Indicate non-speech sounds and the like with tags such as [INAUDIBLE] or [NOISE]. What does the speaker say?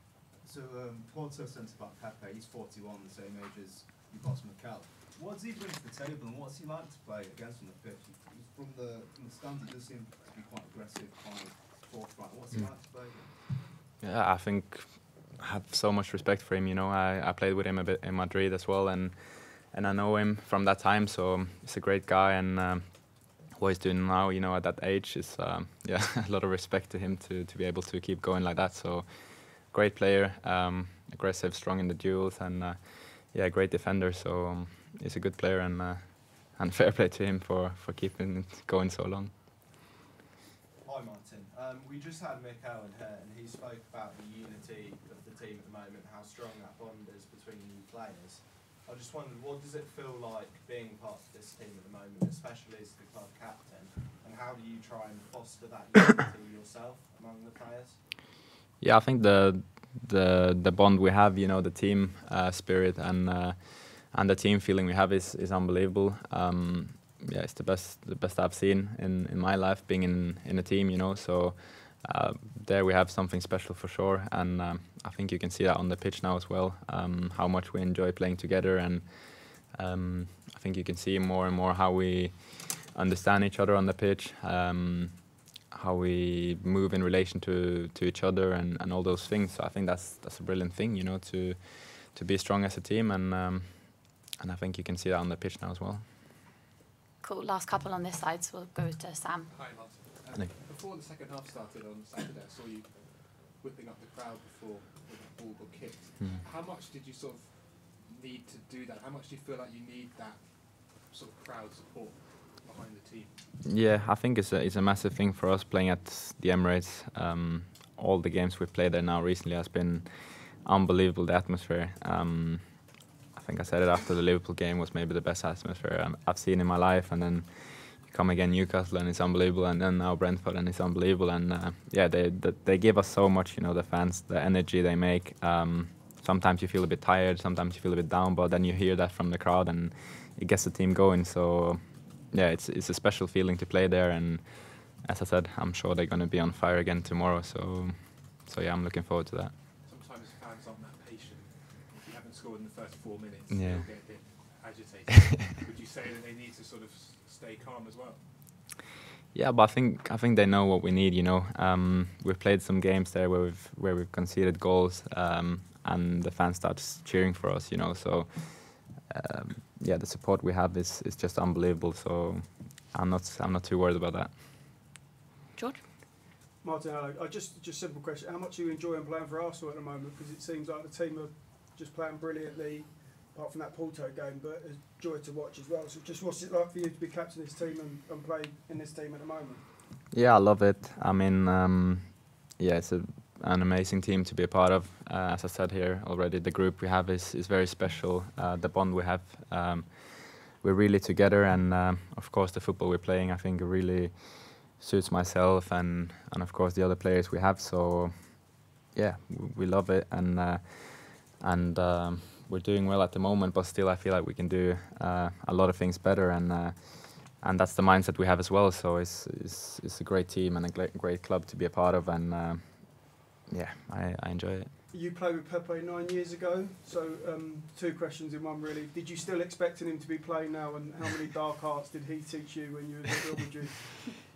So um, Porto centre back Pepe, he's 41, the same age as boss Mikel. What does he bring to the table, and what's he like to play against on the pitch? From the from the stands, he does seem to be quite aggressive, quite forthright. What's Mm. like to play against? Yeah, I think I have so much respect for him. You know, I, I played with him a bit in Madrid as well, and and I know him from that time. So he's a great guy, and um, what he's doing now, you know, at that age is um, [LAUGHS] yeah a lot of respect to him to to be able to keep going like that. So great player, um, aggressive, strong in the duels, and uh, yeah, great defender. So um, he's a good player, and uh, and fair play to him for for keeping it going so long. Hi Martin. Um, we just had Mikel here and he spoke about the unity of the team at the moment, how strong that bond is between you players. I just wondered, what does it feel like being part of this team at the moment, especially as the club captain, and how do you try and foster that unity yourself among the players? Yeah, I think the the the bond we have, you know, the team uh, spirit and uh, and the team feeling we have is is unbelievable. Um, yeah, it's the best the best I've seen in, in my life being in in a team, you know. So uh, there we have something special for sure, and um, I think you can see that on the pitch now as well. Um, how much we enjoy playing together, and um, I think you can see more and more how we understand each other on the pitch. Um, how we move in relation to, to each other and, and all those things. So I think that's that's a brilliant thing, you know, to to be strong as a team and um, and I think you can see that on the pitch now as well. Cool. Last couple on this side, so we'll go to Sam. Hi, Martin. Um, Before the second half started on Saturday, I saw you whipping up the crowd before the ball got kicked. Hmm. How much did you sort of need to do that? How much do you feel like you need that sort of crowd support behind the team? Yeah, I think it's a it's a massive thing for us playing at the Emirates. Um, all the games we've played there now recently has been unbelievable. The atmosphere. Um, I think I said it after the Liverpool game was maybe the best atmosphere I've seen in my life, and then come again Newcastle and it's unbelievable, and then now Brentford and it's unbelievable. And uh, yeah, they, they they give us so much. You know, the fans, the energy they make. Um, sometimes you feel a bit tired, sometimes you feel a bit down, but then you hear that from the crowd and it gets the team going. So yeah, it's it's a special feeling to play there, and as I said, I'm sure they're going to be on fire again tomorrow. So so yeah, I'm looking forward to that. Sometimes fans aren't that patient. If you haven't scored in the first four minutes, Yeah. they'll get a bit agitated. [LAUGHS] Would you say that they need to sort of stay calm as well? Yeah, but I think I think they know what we need. You know, um, we've played some games there where we've where we've conceded goals, um, and the fans start cheering for us. You know, so um, yeah, the support we have is, is just unbelievable. So I'm not I'm not too worried about that. George? Martin. I just just simple question: How much are you enjoying playing for Arsenal at the moment? Because it seems like the team are just playing brilliantly, apart from that Porto game, but it's joy to watch as well. So, just what's it like for you to be captain this team and, and play in this team at the moment? Yeah, I love it. I mean, um, yeah, it's a, an amazing team to be a part of. Uh, as I said here already, the group we have is, is very special. Uh, the bond we have, um, we're really together, and um, of course, the football we're playing, I think, really suits myself and and of course the other players we have. So, yeah, we love it, and uh, and um, we're doing well at the moment. But still, I feel like we can do uh, a lot of things better, and. Uh, and that's the mindset we have as well. So it's it's, it's a great team and a great, great club to be a part of, and uh, yeah, I, I enjoy it. You played with Pepe nine years ago, so um, two questions in one really. Did you still expect him to be playing now, and how many dark arts did he teach you when you were at Real Madrid?